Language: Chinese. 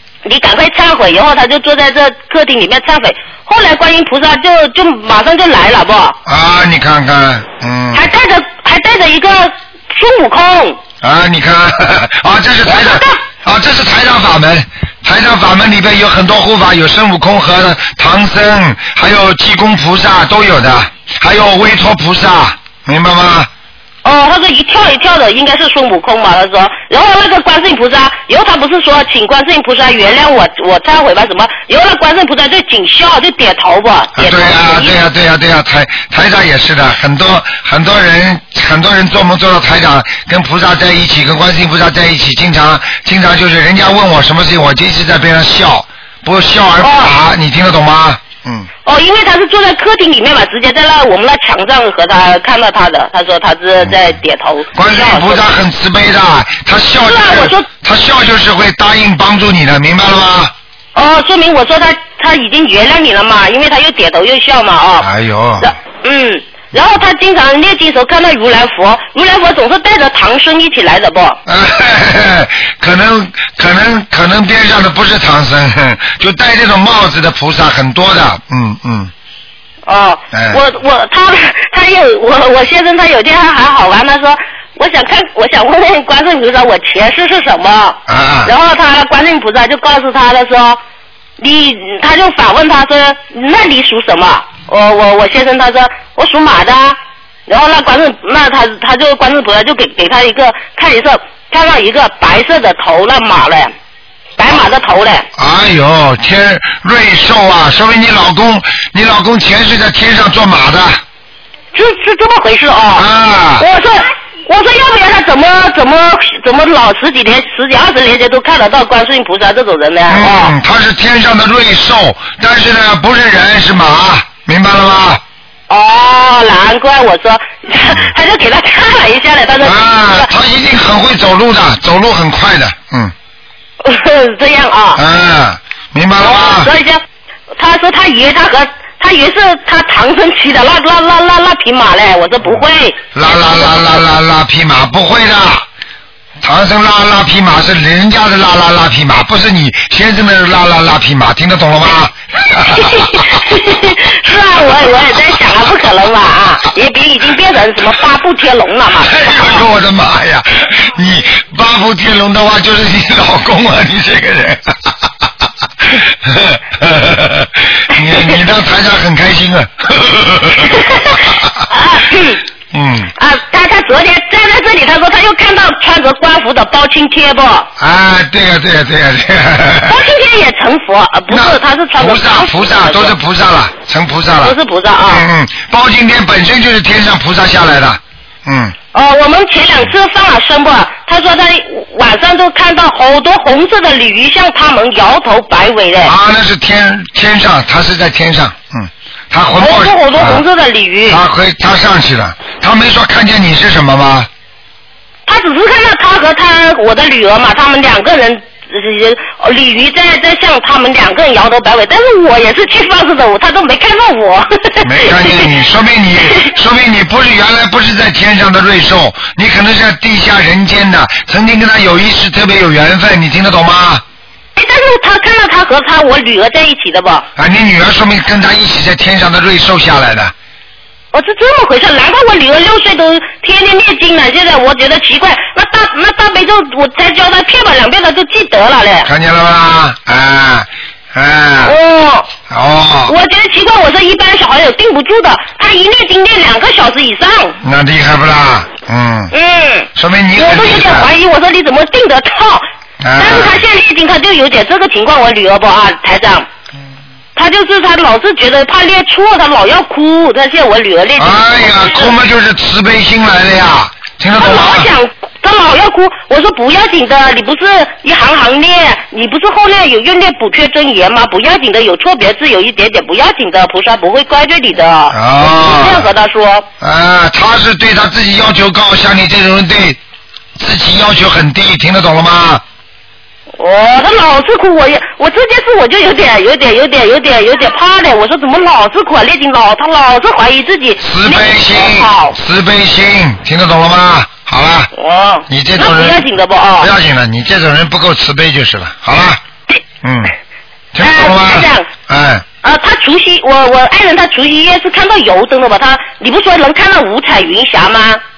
你赶快忏悔，然后他就坐在这客厅里面忏悔。后来观音菩萨就就马上就来了不，啊，你看看，嗯，还带着还带着一个孙悟空。啊，你看， 啊，这是台长我知，啊，这是台长法门。台长法门里边有很多护法，有孙悟空和唐僧，还有济公菩萨都有的，还有微托菩萨，明白吗？哦，他说一跳一跳的，应该是孙悟空吧？他说，然后那个观世音菩萨，然后他不是说请观世音菩萨原谅我，我忏悔吧什么？然后那观世音菩萨就谨笑，就点头吧，啊，点头。对呀、对呀、对呀、啊对呀、台台长也是的，很多很多人很多人做梦做到台长跟菩萨在一起，跟观世音菩萨在一起，经常经常就是人家问我什么事情，我就一直在边上笑，不笑而不答，你听得懂吗？嗯，哦，因为他是坐在客厅里面嘛，直接在那我们那墙上和他看到他的，他说他是嗯在点头。观世音菩萨很慈悲的，他笑就是啊我说是他笑就是会答应帮助你的，明白了吗？哦，说明我说他他已经原谅你了嘛，因为他又点头又笑嘛，哦。哎呦，然嗯，然后他经常念经时候看到如来佛，如来佛总是带着唐僧一起来的不？哎 可能可能可能边上的不是唐僧， 哼就戴这种帽子的菩萨很多的，嗯嗯，哦，哎我我他他有我我先生他有天还好玩，他说我想看我想问问观世音菩萨我前世是什么？啊然后他观世音菩萨就告诉他了说，你他就反问他说，那你属什么？我我我先生他说我属马的啊，然后那观世那他他就观世菩萨就给给他一个看一个看到一个白色的头那马嘞，白马的头嘞，哎呦，天瑞兽啊，说明你老公你老公前世在天上做马的是是这么回事哦。啊我，说，我说要不然他怎么怎么怎么老十几年、十几二十年前都看得到观世音菩萨这种人呢？嗯，哦他是天上的瑞兽，但是呢不是人是马，明白了吗？哦，难怪我说， 他就给他看了一下了，他说、啊，他一定很会走路的，走路很快的，嗯， 这样啊，啊，明白了哦，吗？所以就他说他以为他和他以为是他唐僧骑的那那那那那匹马嘞，我说不会， 拉拉拉拉拉拉匹马不会的，唐僧拉拉匹马是人家的拉拉拉匹马，不是你先生的拉拉拉匹马，听得懂了吗？ 是啊，我也我也在想啊，不可能吧啊，也别已经变成什么八部天龙了嘛。哎呦我的妈呀！你八福天龙的话，就是你老公啊，你这个人。你你让台长很开心 啊。嗯，啊，他他昨天站在这里，他说他又看到穿着官服的包青天不？包啊，对呀、对呀、对呀、对呀、青天也成佛，啊、不那是，他是穿着菩萨，官服菩萨的都是菩萨了，成菩萨了。都是菩萨啊嗯嗯，包青天本身就是天上菩萨下来的。嗯，哦，我们前两次放了生不？他说他晚上都看到好多红色的鲤鱼向他们摇头摆尾嘞，啊，那是天天上，他是在天上。嗯，他好魂魄。多好多啊红色的鲤鱼。他回他上去了，他没说看见你是什么 吗？他只是看到他和他我的女儿嘛，他们两个人。呃鲤鱼在在向他们两个人摇头摆尾，但是我也是去放生的，我他都没看到我。没看见你，说明你说明你不是原来不是在天上的瑞兽，你可能是在地下人间的，曾经跟他有一世特别有缘分，你听得懂吗？哎， 但是他看到他和他我女儿在一起的不？啊，你女儿说明跟他一起在天上的瑞兽下来的，我哦是这么回事，难怪我女儿六岁都天天念经了。现在我觉得奇怪，那大那大悲咒我才教她骗吧两遍，她就记得了嘞。看见了吧？啊啊哦，我哦，觉得奇怪，我说一般小孩有定不住的，他一念经念两个小时以上。那厉害不啦？嗯，嗯，说明你我很都有厉点怀害。疑，我说你怎么定得到？但啊是他现在念经，他就有点这个情况。我女儿不啊，台长，嗯他就是他老是觉得怕念错，他老要哭。他现在我女儿念经，哎呀，哭嘛就是慈悲心来的呀，听得他懂吗？老想，他老要哭。我说不要紧的，你不是一行行念，你不是后面有用念补缺真言吗？不要紧的，有错别字有一点点，不要紧的，菩萨不会怪罪你的。哦我这样和他说。啊，他是对他自己要求高，像你这种人对自己要求很低，听得懂了吗？哦，他老是哭，我也我这件事我就有点有点有点有点有点怕了。我说怎么老是哭啊？练经老他老是怀疑自己慈练悲经心不好，。慈悲心，听得懂了吗？好了，哦，你这种人那不要紧的不啊？不要紧了，你这种人不够慈悲就是了。好了，嗯，听得懂了哎台吗长？哎，啊，他除夕，我我爱人他除夕夜是看到油灯的吧？他你不说能看到五彩云霞吗？